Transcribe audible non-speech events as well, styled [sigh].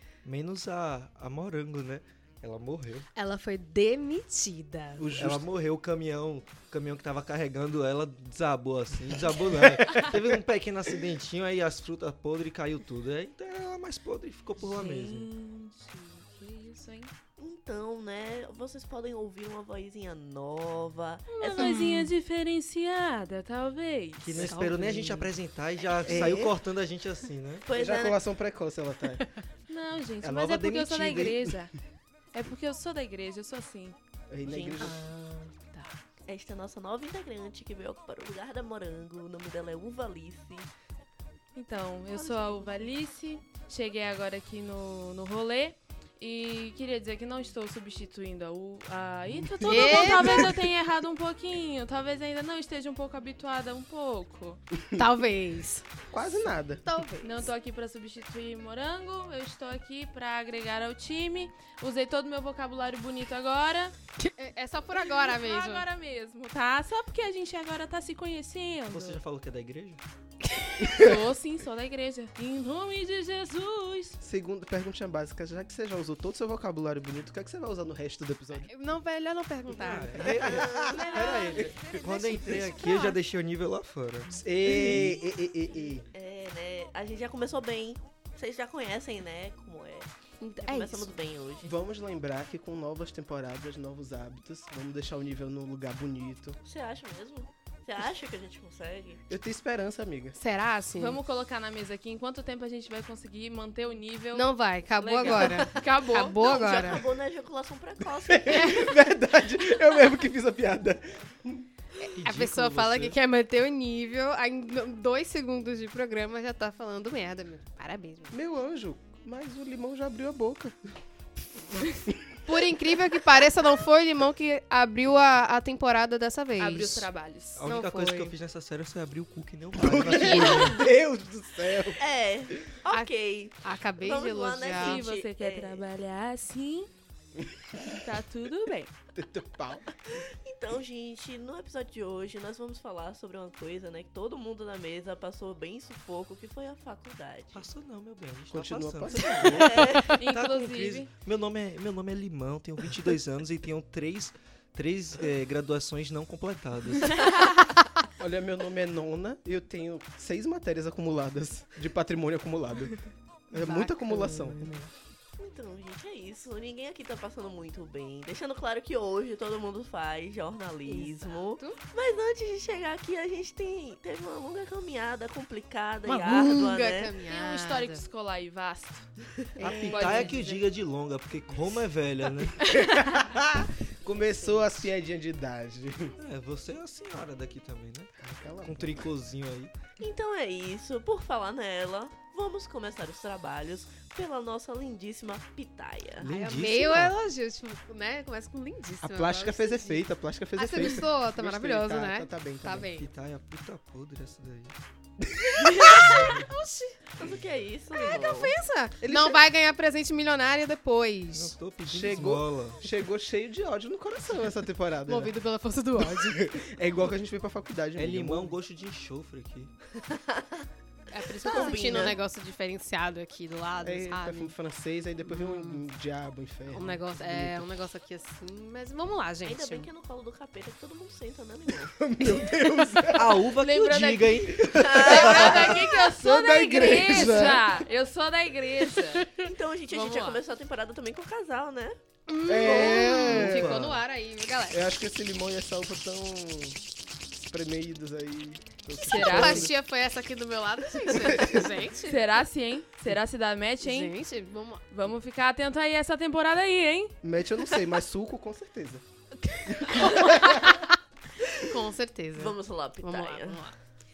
Menos a, a Morango, né? Ela morreu. Ela foi demitida. O Ela morreu, o caminhão, o caminhão que tava carregando ela desabou assim. Desabou [laughs] não. né? Teve um pequeno acidentinho, aí as frutas podres caiu tudo. Aí então ela mais podre ficou por lá mesmo. Gente, que isso, hein? Então, né? Vocês podem ouvir uma vozinha nova. Uma coisinha diferenciada, talvez. Que não é- esperou nem a gente apresentar e já saiu cortando a gente assim, né? Pois é, né? Ejaculação precoce ela tá. Não, gente, É mas nova é porque eu sou da demitida, hein? igreja. É porque eu sou da igreja, eu sou assim. Aí na Gente. igreja. Esta é a nossa nova integrante que veio ocupar o lugar da Morango. O nome dela é Uvalice. Então, eu sou a Uvalice, cheguei agora aqui no, no rolê e queria dizer que não estou substituindo a U. A... Ih, tá todo mundo, talvez eu tenha errado um pouquinho, talvez ainda não esteja um pouco habituada, um pouco. [laughs] Talvez. Quase nada. Talvez. Não tô aqui pra substituir morango, eu estou aqui pra agregar ao time. Usei todo o meu vocabulário bonito agora. É é só por [laughs] agora Só mesmo. Agora mesmo, tá? Só porque a gente agora tá se conhecendo. Você já falou que é da igreja? Sou sim, sou da igreja. Em nome de Jesus. Segunda perguntinha básica, já que você já usou todo o seu vocabulário bonito, o que é que você vai usar no resto do episódio? Não, melhor não perguntar. Ah, Peraí. Quando eu entrei aqui, eu já deixei o nível lá fora. Ei, ei, ei, ei, ei. É, né? A gente já começou bem. Vocês já conhecem, né? Como é. Já É começamos isso. bem hoje. Vamos lembrar que com novas temporadas, novos hábitos, vamos deixar o nível num lugar bonito. Você acha mesmo? Você acha que a gente consegue? Eu tenho esperança, [laughs] amiga. Será assim? Vamos colocar na mesa aqui em quanto tempo a gente vai conseguir manter o nível. Não vai, acabou Legal. agora. Acabou. Acabou Não, Já agora. acabou na ejaculação precoce. [laughs] É Verdade, eu mesmo que fiz a piada. A pessoa fala que quer manter o nível, aí em dois segundos de programa já tá falando merda, meu. Parabéns, meu. Meu anjo, mas o limão já abriu a boca. Por incrível que pareça, não foi o Limão que abriu a, a temporada dessa vez. Abre os trabalhos. A única Não coisa foi. que eu fiz nessa série foi abrir o cu que nem o Meu Deus do céu. é. Ok. Acabei Vamos de lá, né, elogiar. Se Gente, você quer é. [laughs] trabalhar assim, tá tudo bem. Teu pau. Então, gente, no episódio de hoje nós vamos falar sobre uma coisa, né? Que todo mundo na mesa passou bem sufoco, que foi a faculdade. Passou não, meu bem. A gente Continua tá passando. passando. Tá com Inclusive, crise. Meu nome é, meu nome é Limão, tenho 22 anos e tenho três, três eh, graduações não completadas. Olha, meu nome é Nona e eu tenho seis matérias acumuladas de patrimônio acumulado. É muita Bacana. acumulação. Então, gente, é isso. Ninguém aqui tá passando muito bem. Deixando claro que hoje todo mundo faz jornalismo. Exato. Mas antes de chegar aqui, a gente tem, teve uma longa caminhada complicada Uma e árdua, longa né? tem caminhada. um histórico escolar aí vasto. A É, Pode pitaia que dizer. diga de longa, porque como é velha, né? Começou as piadinhas de idade. É, você é a senhora daqui também, né? Cala a Com um tricôzinho aí. Então é isso. Por falar nela, vamos começar os trabalhos pela nossa lindíssima Ah, é pitaia. Ai, Lindíssima. Amei o elogio, tipo, né? Começa com lindíssimo. A plástica Agora fez efeito, a plástica fez Ah, você efeito. gostou? Tá Gostei, maravilhoso, tá- né? Tá, tá bem, tá, Tá bem. bem. Pitaia puta podre essa daí. Mas o que é isso, Lino? Pensa, Ele não che- vai ganhar presente milionário Não depois. tô pedindo Chegou. esmola. Chegou cheio de ódio no coração essa temporada. né? Movido pela força do ódio. [laughs] É igual que a gente veio pra faculdade. É amiga. limão, gosto de enxofre aqui. É por isso que eu tô Combina. sentindo um negócio diferenciado aqui do lado, É perfume sabe? francês, aí depois vem um, um diabo, inferno. Hum. Um negócio, é, um negócio aqui assim, mas vamos lá, gente. Ainda bem que é no colo do capeta que todo mundo senta, né, Lino? A uva que eu Lembrando diga, hein? Lembrando aqui que eu sou da da igreja. Eu sou da igreja. [laughs] Então, gente, a Vamos gente já lá. começou a temporada também com o casal, né? Hum. É. Ficou no ar aí, viu, galera? Eu acho que esse limão e essa uva tão espremidos aí. Tô Que Será? pastia foi essa aqui do meu lado, [laughs] gente? gente? Será se, hein? Será se dá match, hein? Gente, vamos lá. Vamos ficar atento aí essa temporada aí, hein? Mete eu não sei, mas suco com certeza. Com certeza. Vamos lá, Vamos lá, pitaia. vamos lá.